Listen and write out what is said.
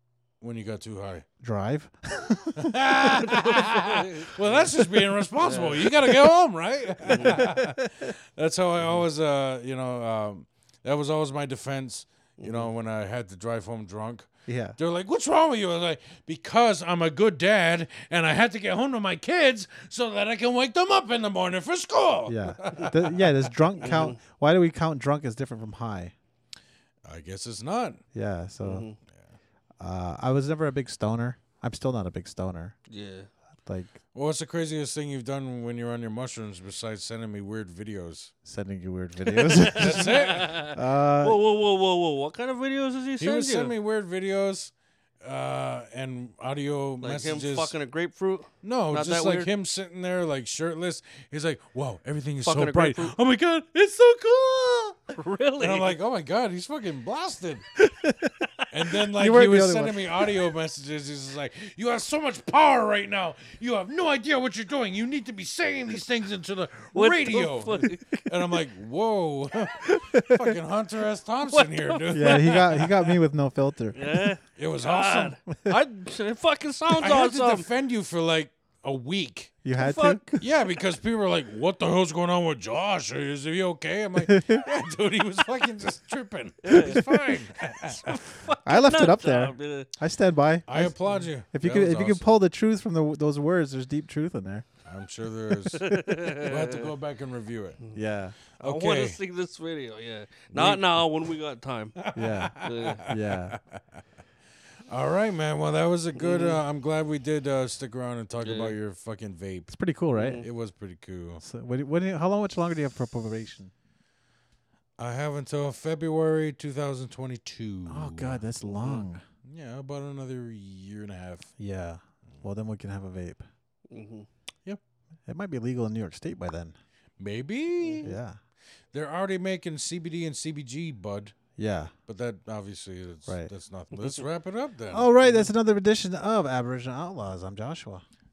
when you got too high? drive? well, that's just being responsible. You got to go home, right? that's how I always, uh, you know, um, that was always my defense, you know, when I had to drive home drunk. yeah. They're like, "What's wrong with you?" I was like, "Because I'm a good dad, and I had to get home to my kids so that I can wake them up in the morning for school." Yeah. Th- yeah. Does drunk count? Why do we count drunk as different from high? I guess it's not. Yeah. So uh, I was never a big stoner. I'm still not a big stoner. Yeah. Like Well, what's the craziest thing you've done when you're on your mushrooms besides sending me weird videos? sending you weird videos. That's it. whoa, whoa, whoa, whoa, whoa! What kind of videos does he he send was you? sending me weird videos uh, and audio like messages. him fucking a grapefruit. no, not just that like weird? him sitting there like shirtless. He's like, "Whoa, everything is Fucking so a bright. grapefruit. Oh my god, it's so cool!" Really? And I'm like, oh my god, he's fucking blasted. and then like You weren't he the was only sending one. me audio messages. He's just like, you have so much power right now. You have no idea what you're doing. You need to be saying these things into the What the radio. fuck? and I'm like, whoa, fucking Hunter S. Thompson here, dude. yeah. He got he got me with no filter. yeah. It was awesome. I, it fucking sounds I had to awesome. defend you for like a week. You had fuck? to. Yeah, because people were like, "What the hell's going on with Josh? Is he okay?" I'm like, "Yeah, dude, he was fucking just tripping. He's fine." I left it up there. Job, yeah. I stand by. I applaud you. If you That could, if was you could awesome. pull the truth from the, those words, there's deep truth in there. I'm sure there is. we'll have to go back and review it. Yeah. I want Okay. to see this video. Yeah. Not now when we got time. Yeah. Yeah. Yeah. All right, man. Well, that was a good. Mm-hmm. Uh, I'm glad we did uh, stick around and talk about your fucking vape. It's pretty cool, right? It was pretty cool. So what, do- what, do you- how long? Much longer do you have for probation? I have until February 2022. Oh God, that's long. Mm. Yeah, about another year and a half. Yeah. Well, then we can have a vape. Mhm. It might be legal in New York State by then. Maybe Yeah. they're already making CBD and CBG, bud. Yeah. But that obviously is Right. Oh. that's not. Let's wrap it up then. All right, that's another edition of Aboriginal Outlaws. I'm Joshua.